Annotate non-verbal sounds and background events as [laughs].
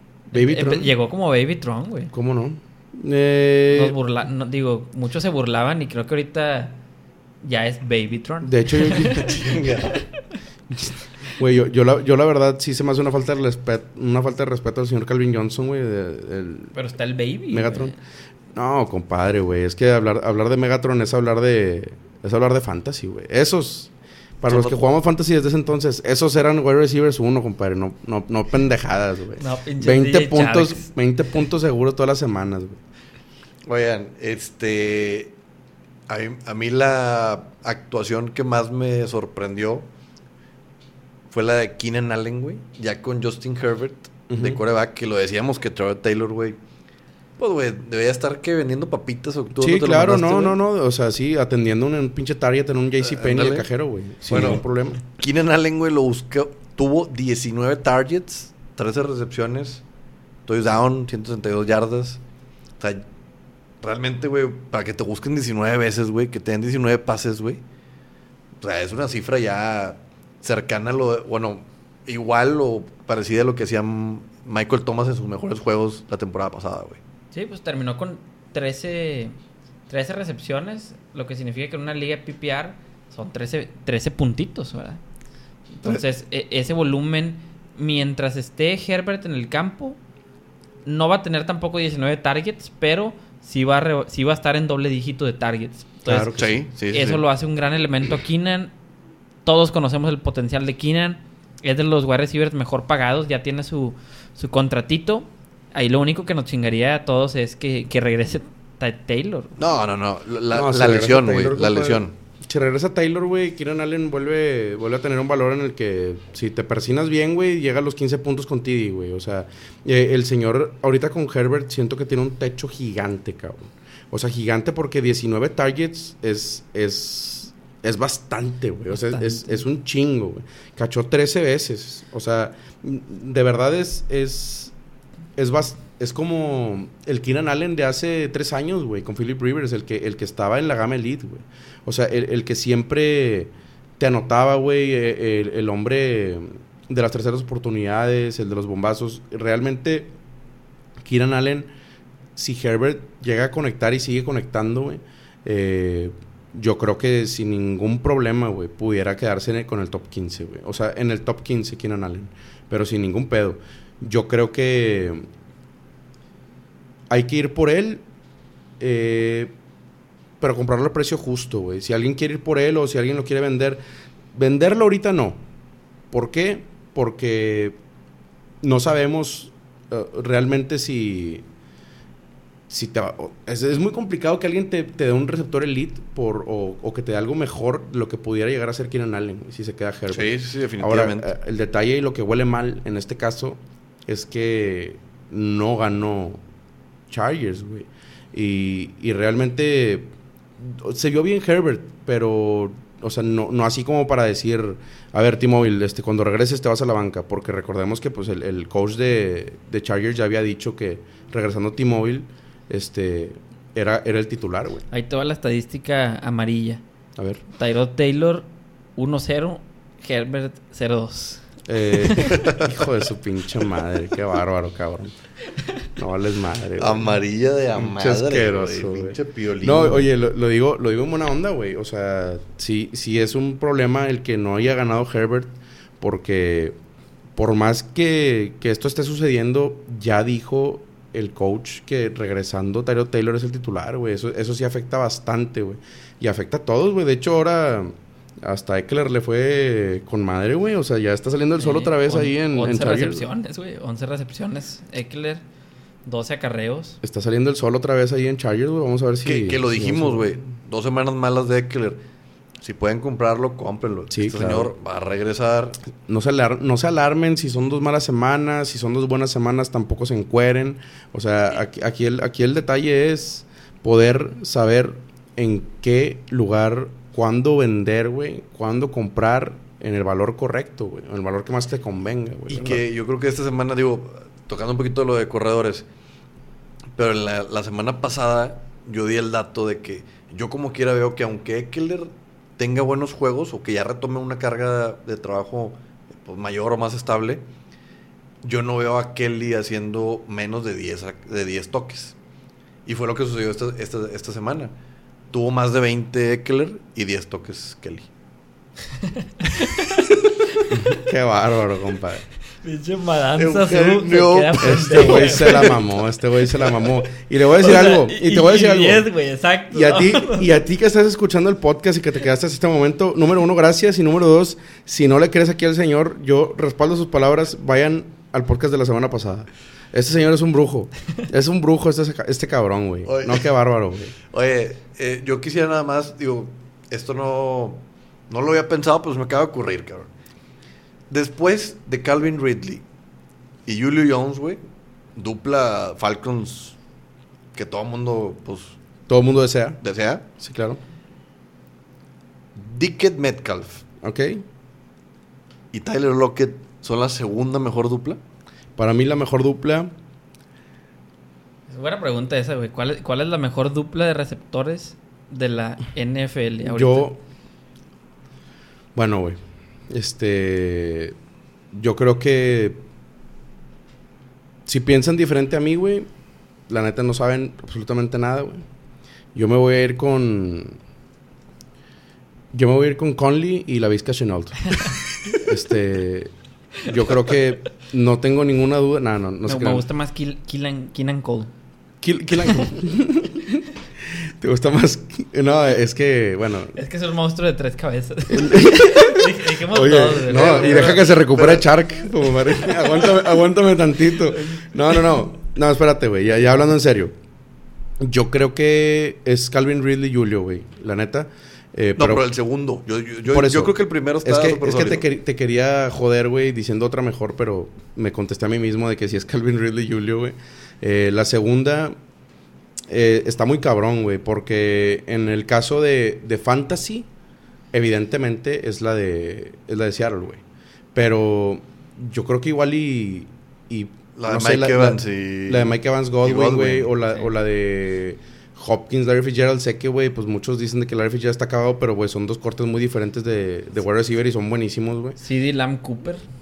Babytron. Empe- Llegó como Babytron, güey. ¿Cómo no? Eh, Nos burla... no, digo, muchos se burlaban y creo que ahorita ya es Babytron. de hecho, yo, [laughs] güey, yo, yo la, yo la verdad sí se me hace una falta de respeto, una falta de respeto al señor Calvin Johnson, güey, Pero está el Baby. Megatron. No, compadre, güey. Es que hablar, hablar de Megatron es hablar de. Es hablar de fantasy, güey. Esos. Para Son los que los- jugamos fantasy desde ese entonces, esos eran wide receivers uno, compadre. No, no, no pendejadas, güey. No, pinches 20 DJ puntos. 20 puntos seguros todas las semanas, güey. Oigan, este. A mí, a mí la actuación que más me sorprendió fue la de Keenan Allen, güey. Ya con Justin Herbert de Ujú. coreback, que lo decíamos que Trevor Taylor, güey. Pues, güey, debería estar que vendiendo papitas o tú Sí, te lo claro, mandaste, no, no, no. O sea, sí, atendiendo un, un pinche target en un JCPenney ándale. el cajero, güey. Sin Bueno. ningún problema. Keenan Allen, güey, lo buscó. Tuvo 19 targets, 13 recepciones, touchdown, 162 yardas. O sea, realmente, güey, para que te busquen 19 veces, güey, que te den 19 pases, güey. O sea, es una cifra ya cercana a lo. de- bueno, igual o parecida a lo que hacía Michael Thomas en sus mejores juegos la temporada pasada, güey. Sí, pues terminó con 13, 13 recepciones, lo que significa que en una liga PPR son 13, 13 puntitos, ¿verdad? Entonces, [laughs] e- ese volumen, mientras esté Herbert en el campo, no va a tener tampoco 19 targets, pero sí va a, re- sí va a estar en doble dígito de targets. Entonces, Claro Sí, sí, eso lo hace un gran elemento a Keenan. Todos conocemos el potencial de Keenan. Es de los wide receivers mejor pagados. Ya tiene su, su contratito. Ahí lo único que nos chingaría a todos es que, que regrese Taylor. No, no, no. La, No, lesión, güey. La lesión. Si regresa Taylor, güey, Kieran Allen vuelve, vuelve a tener un valor en el que si te persinas bien, güey, llega a los 15 puntos con TD, güey. O sea, eh, el señor ahorita con Herbert siento que tiene un techo gigante, cabrón. O sea, gigante porque 19 targets es, es, es bastante, güey. O sea, es, es un chingo, güey. Cachó 13 veces. O sea, de verdad es, es, es, bas- es como el Keenan Allen de hace tres años, güey, con Philip Rivers, el que, el que estaba en la gama elite, güey. O sea, el, el que siempre te anotaba, güey, el, el hombre de las terceras oportunidades, el de los bombazos. Realmente, Keenan Allen, si Herbert llega a conectar y sigue conectando, güey, eh, yo creo que sin ningún problema, güey, pudiera quedarse con el top 15, güey. O sea, en el top 15, Keenan Allen. Pero sin ningún pedo. Yo creo que hay que ir por él, eh, pero comprarlo al precio justo, güey. Si alguien quiere ir por él o si alguien lo quiere vender, venderlo ahorita no. ¿Por qué? Porque no sabemos eh, realmente si, si te va- es, es muy complicado que alguien te, te dé un receptor elite por, o, o que te dé algo mejor de lo que pudiera llegar a ser Keenan Allen, si se queda Herbert. Sí, sí, sí, Ahora, definitivamente. eh, el detalle y lo que huele mal en este caso es que no ganó Chargers, güey. Y, y realmente se vio bien Herbert, pero, o sea, no, no así como para decir, a ver, T-Mobile, este, cuando regreses te vas a la banca, porque recordemos que pues el, el coach de, de Chargers ya había dicho que regresando T-Mobile, este, era, era el titular, güey. Ahí toda la estadística amarilla. A ver. Tyrod Taylor 1-0, Herbert 0-2. Eh, [laughs] hijo de su pinche madre, qué bárbaro, cabrón. No vales madre. güey. Amarilla de a Pinche madre, asqueroso, güey. güey. Pinche piolín. No, güey. oye, lo, lo digo, lo digo en buena onda, güey. O sea, sí, sí es un problema el que no haya ganado Herbert, porque por más que, que esto esté sucediendo, ya dijo el coach que regresando Tyrod Taylor es el titular, güey. Eso, eso sí afecta bastante, güey. Y afecta a todos, güey. De hecho, ahora hasta Eckler le fue con madre, güey. O sea, ya está saliendo el sol Eh, otra vez on- ahí en, en 11 Chargers. recepciones, güey. 11 recepciones. Eckler, 12 acarreos. Está saliendo el sol otra vez ahí en Chargers, güey. Vamos a ver si... que, que lo dijimos, güey. Dos semanas malas de Eckler. Si pueden comprarlo, cómprenlo. Sí, este claro. señor va a regresar. No se, alar- no se alarmen si son dos malas semanas, si son dos buenas semanas tampoco se encueren. O sea, aquí, aquí, el, aquí el detalle es poder saber en qué lugar, cuándo vender, güey, cuándo comprar en el valor correcto, güey, en el valor que más te convenga, güey. Y ¿verdad? que yo creo que esta semana, digo, tocando un poquito lo de corredores, Pero la, la semana pasada yo di el dato de que yo como quiera veo que aunque Eckler tenga buenos juegos o que ya retome una carga de trabajo pues, mayor o más estable, yo no veo a Kelly haciendo menos de 10, a- de 10 toques. Y fue lo que sucedió esta, esta, esta semana. Tuvo más de 20 Eckler y 10 toques Kelly. [laughs] Qué bárbaro, compadre. Pinche madanza Eugenio, Este güey se la mamó, este güey se la mamó. Y le voy a decir algo, y te voy a decir algo. 10, güey, exacto. Y a ti, y a ti que estás escuchando el podcast y que te quedaste hasta este momento, número uno, gracias. Y número dos, si no le crees aquí al señor, yo respaldo sus palabras, vayan al podcast de la semana pasada. Este señor es un brujo. Es un brujo este, este cabrón, güey. No, qué bárbaro, güey. Oye, eh, yo quisiera nada más, digo, esto no, no lo había pensado, pues me acaba de ocurrir, cabrón. Después de Calvin Ridley y Julio Jones, güey, dupla Falcons que todo el mundo, pues, Todo el mundo desea. desea. Sí, claro. Dickett Metcalf Ok. y Tyler Lockett son la segunda mejor dupla. Para mí la mejor dupla, Es buena pregunta esa, güey. ¿Cuál es, ¿Cuál es la mejor dupla de receptores de la NFL ahorita? yo... Bueno, güey. Este... Yo creo que... Si piensan diferente a mí, güey, la neta no saben absolutamente nada, güey. Yo me voy a ir con... Yo me voy a ir con Conley y la Vizca Chenault. [laughs] este... Yo creo que no tengo ninguna duda. No, no, no me, se me gusta más Kill- Killan Keenan Cole. Kill- Killan- [laughs] [laughs] ¿Te gusta más? No, es que, bueno. Es que es un monstruo de tres cabezas. Dij- Dijimos Oye, todos, no, y deja que se recupere. Como madre. [laughs] aguántame, aguántame tantito. No, no, no. No, espérate, güey. Ya, ya hablando en serio. Yo creo que es Calvin Ridley Julio, güey. La neta. Eh, No, pero, el segundo. Yo, yo, yo- por yo eso. creo que el primero está Es que, es que te, sólido. quer- te quería joder, güey, diciendo otra mejor, pero me contesté a mí mismo de que si es Calvin Ridley Julio, güey. Eh, la segunda eh, está muy cabrón, güey, porque en el caso de, de Fantasy, evidentemente es la de, es la de Seattle, güey. Pero yo creo que igual y... y La de no sé, Mike Evans y... la de Mike Evans Godwin, güey, o la, sí. o la de Hopkins, Larry Fitzgerald. Sé que, güey, pues muchos dicen de que Larry Fitzgerald está acabado, pero, güey, son dos cortes muy diferentes de, de wide receiver y son buenísimos, güey. CD Lamb Cooper.